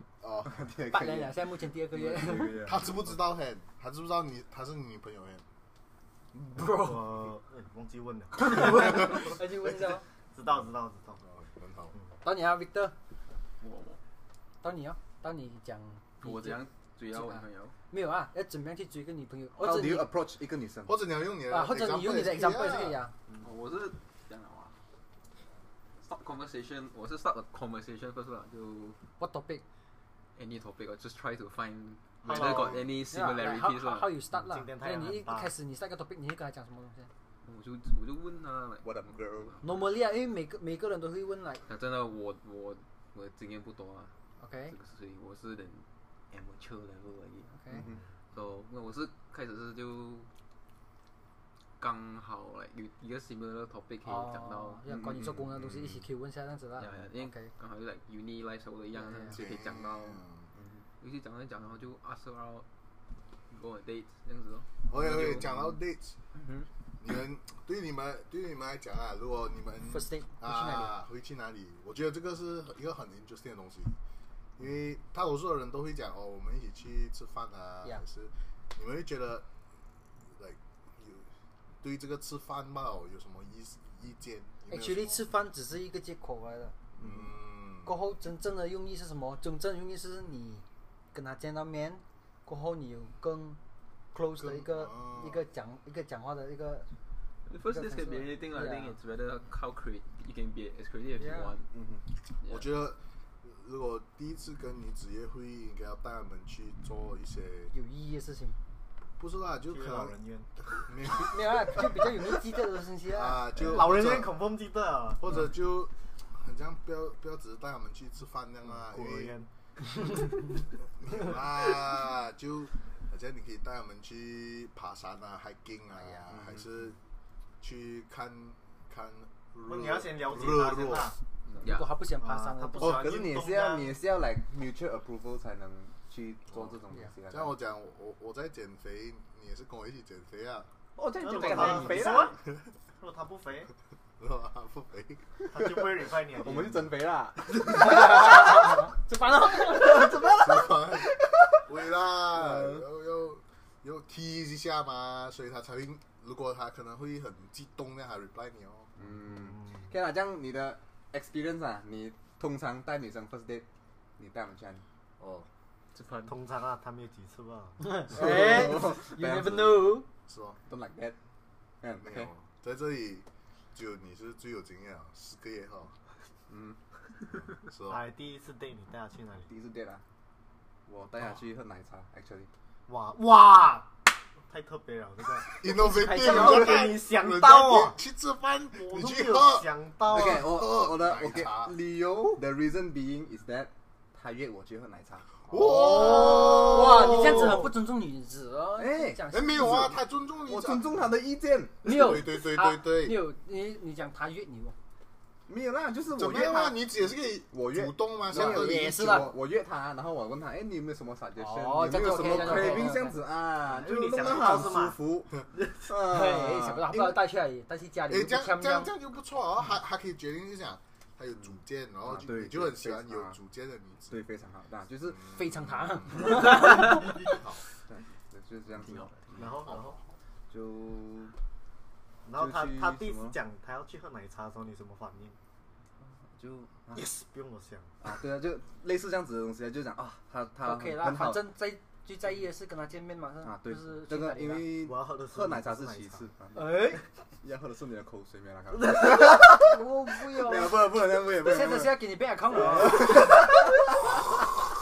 哦，第二八个年了，月，现在目前第二个第月二个 月他知不知道 hen？他知不知道你他是你女朋友 hen？ ，bro，我哎忘记问了，那就问一下哦。知道知道知道，哦，很好。到你啊，Victor，我我到你哦，到你讲。我怎样追到是我吧朋友？没有啊？要怎么样去追一个女朋友？或 How 者 do 你 you approach 一个女生？或者你要用你的啊，或者你用你的 example 也是可以啊。啊。哦我是这样的啊，start conversation，我是 start a conversation first 啦，就 What topic？ any topic，我 just try to find Hello whether got any how, similarities how, 啦 how。you start 啦今天？太那阳你一很大开始你 start 个 topic，你会跟他讲什么东西我就我就问他，like What up, girl？ ？Normally 啊，因为每个每个人都会问 like 讲真的，我我我的经验不多啊，这 OK 个所以我是很 amateur level 而已。 OK，嗯哦，那我是开始是就刚好来有一个 similar topic 可以讲到哦，，要关于做工的东西一起可以问一下这样子啦呀呀，。因为 OK，刚好就 like uni life 的一样啊 Yeah, yeah.，就可以讲到，嗯尤其讲一讲，然后就 ask out go on a date 这样子咯。 OK 然后就 OK，讲到 dates，嗯你们对你们对你们来讲啊，如果你们，First date 会去哪里？啊，回去哪里？我觉得这个是一个很 interesting 的东西，因为大多数的人都会讲哦，我们一起去吃饭啊 Yeah. 还是你们会觉得，like 有对这个吃饭吧有什么意意见有没有什 Actually，么吃饭只是一个借口来的。嗯过后真正的用意是什么？真正的用意是你跟他见到面过后，你有更 close 的一个更哦一个讲一个讲话的一个 The first date can be anything lah. I think Yeah. it's whether how creative you can be as creative as you Yeah. want. 嗯哼，我觉得如果第一次跟女子约会，应该要带他们去做一些有意义的事情。不是啦，就去可老能人院，没没有啊，就比较有意义的东西有啊。啊，就老人或者院恐风记得啊，或者就很像不要不要只是带他们嗯去吃饭那样啊，孤儿因为院， 啊，就好这样你可以带他们去爬山啊、hiking 哎啊，嗯还是去看看不日哦你要先了解日他先落。如果啦。Yeah，他不想爬啊山，他我不不喜哦，欢可是你也是运动要的你也是要 like mutual approval 才能去做这种东西啊。像我讲，我我在减肥，你也是跟我一起减肥啊， 哦，这样如就果讲他很肥什啦么，？如果他不肥，是吧？不肥，他就不会 r e f i 你。我们就增肥啦。吃饭了。会啦，嗯要要要 tease 一下嘛，所以他才会。如果他可能会很激动，那样他 reply 你哦。嗯，天啊，这样你的 experience 啊，你通常带女生 first date，你带我们去哪里？哦，吃饭。通常啊，他没有几次吧。 哎，You never know。是哦， Don't like that。嗯没有啊，OK，，在这里只有你是最有经验啊，四个月哈，嗯，是哦。哎，第一次 date 你带他去哪里？第一次 date 啊，我带她去喝奶茶，actually。哇哇，太特别了，这个 innovative，还真有给你想到哦人家去吃饭，我你都去没有喝。想到。 OK，我喝我的奶 OK 茶理由，the reason being is that 她约我去喝奶茶。哦哇，哇你这样子很不尊重女子哦。哎讲哎，没有啊，他尊重你，我尊重她的意见，没有，对对对啊对对啊没有，你你讲他约你哦，没有啦，就是怎我么约样啊？她，你也是可以我约主动嘛，然像后这没有里也是啦我我约她，然后我问她，哎，你有没有什么 suggestion？哦你有没有这什样就么 OK，这样就 OK， craving 这这样样就子啊？因就为你弄想得要好是舒吗服。哎，想不到，他啊不要带去而已，带去家里哎，又不这样呛这样呛这。样就不错啊，还还可以决定就讲他有主见，然后啊就对你就很喜欢对有啊主见的女子。对，非常好，那就是非常糖，就是这样子挺，好的。然后然后就然后他就去他第一什次么讲他要去喝奶茶的时候，你什么反应就啊？Yes，不用我想。啊，对啊，就类似这样子的东西啊，就讲啊，他他 OK 啦，很反好正在最在意的是跟他见面嘛，是吧啊，对就是，这个因为我要喝的是喝奶茶不是是奶其次啊， 哎，要喝的是你的口水，没有啦，开玩笑我不要没，有，不能不能这样，不能不能现不在能是。要给你变 account 啊了。哦